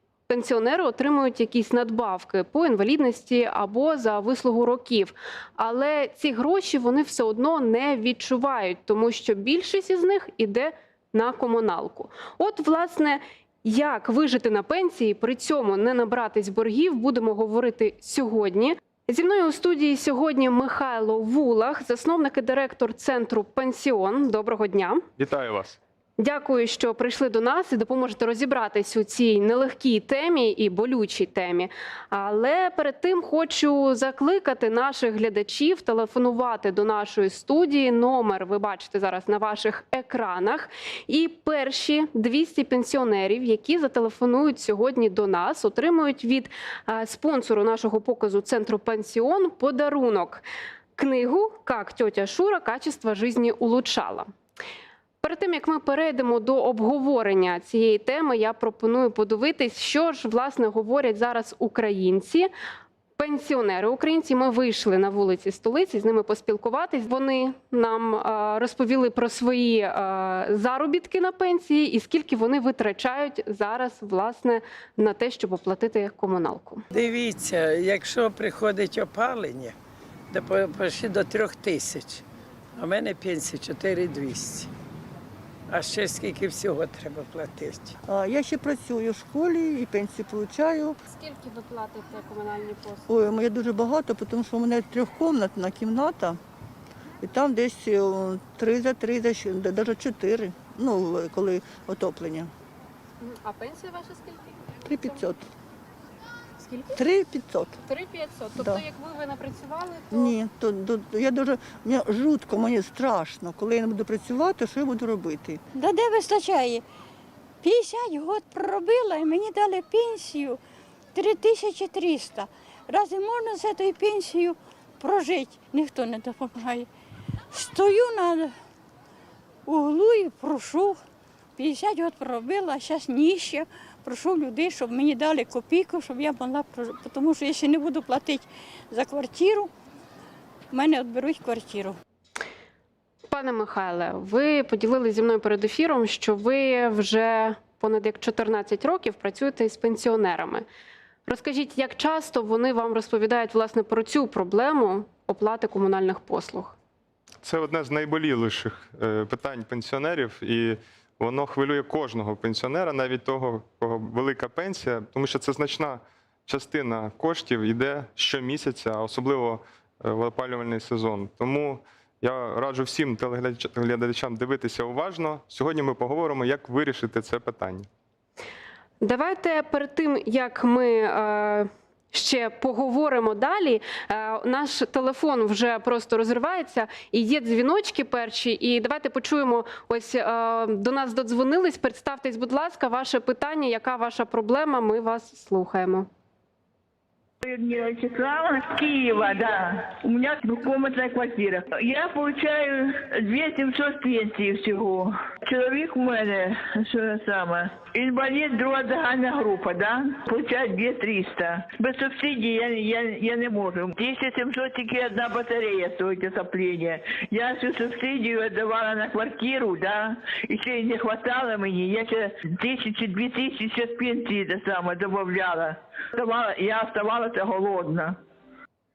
пенсіонери отримують якісь надбавки по інвалідності або за вислугу років. Але ці гроші вони все одно не відчувають, тому що більшість із них іде на комуналку. От, власне, як вижити на пенсії, при цьому не набратись боргів, будемо говорити сьогодні. Зі мною у студії сьогодні Михайло Вулах, засновник і директор центру Пенсіон. Доброго дня. Вітаю вас. Дякую, що прийшли до нас і допоможете розібратись у цій нелегкій темі і болючій темі. Але перед тим хочу закликати наших глядачів телефонувати до нашої студії. Номер ви бачите зараз на ваших екранах. І перші 200 пенсіонерів, які зателефонують сьогодні до нас, отримують від е, спонсору нашого показу центру пенсіон подарунок книгу «Как тьотя Шура качество жизни улучшала». Перед тим як ми перейдемо до обговорення цієї теми, я пропоную подивитись, що ж власне говорять зараз українці. Пенсіонери українці, ми вийшли на вулиці столиці з ними поспілкуватись. Вони нам е, розповіли про свої е, заробітки на пенсії і скільки вони витрачають зараз власне на те, щоб оплатити комуналку. Дивіться, якщо приходить опалення, то по- почти до трьох тисяч. А в мене пенсія 4200. А ще скільки всього треба платити. А, Я ще працюю в школі і пенсію получаю. Скільки ви платите комунальні послуги? Ой, моє дуже багато, тому що у мене трьохкомнатна кімната, і там десь три за три, за навіть чотири. Ну, коли отоплення. А пенсія ваша скільки? Три 500. Скільки? Три 500. 3500. Тобто, Да. якби ви не працювали, то Ні, то, то я дуже мені жутко, мені страшно. Коли я не буду працювати, що я буду робити? Да де вистачає? 50 год проробила і мені дали пенсію 3300. Разве можна з цією пенсією прожити? Ніхто не допомагає. Стою на углу і прошу. 50 год проробила, а зараз ніща. Прошу людей, щоб мені дали копійку, щоб я могла. Тому що якщо не буду платити за квартиру, в мене відберуть квартиру. Пане Михайле, ви поділили зі мною перед ефіром, що ви вже понад як 14 років працюєте з пенсіонерами. Розкажіть, як часто вони вам розповідають власне про цю проблему оплати комунальних послуг? Це одне з найболіліших е, питань пенсіонерів, і воно хвилює кожного пенсіонера, навіть того, кого велика пенсія, тому що це значна частина коштів йде щомісяця, особливо е, в опалювальний сезон. Тому я раджу всім телеглядач- телеглядачам дивитися уважно. Сьогодні ми поговоримо, як вирішити це питання. Давайте перед тим як ми е, ще поговоримо далі. Е, наш телефон вже просто розривається, і є дзвіночки перші. І давайте почуємо. Ось е, до нас додзвонились. Представтесь, будь ласка, ваше питання, яка ваша проблема? Ми вас слухаємо. Людмила Вячеславовна с Киева, да. У меня двухкомнатная квартира. Я получаю 2700 пенсії всього. Чоловік у мене, що саме, інвалід, друга загальна група, да? Получає 2300. Без субсидії я, я, я не можу. 1700 тільки одна батарея стоїть отоплення. Я всю субсидію віддавала на квартиру, да? І ще не хватало мені. Я ще тисячі, дві тисячі ще з пенсії те саме додавала. Я оставалася голодна.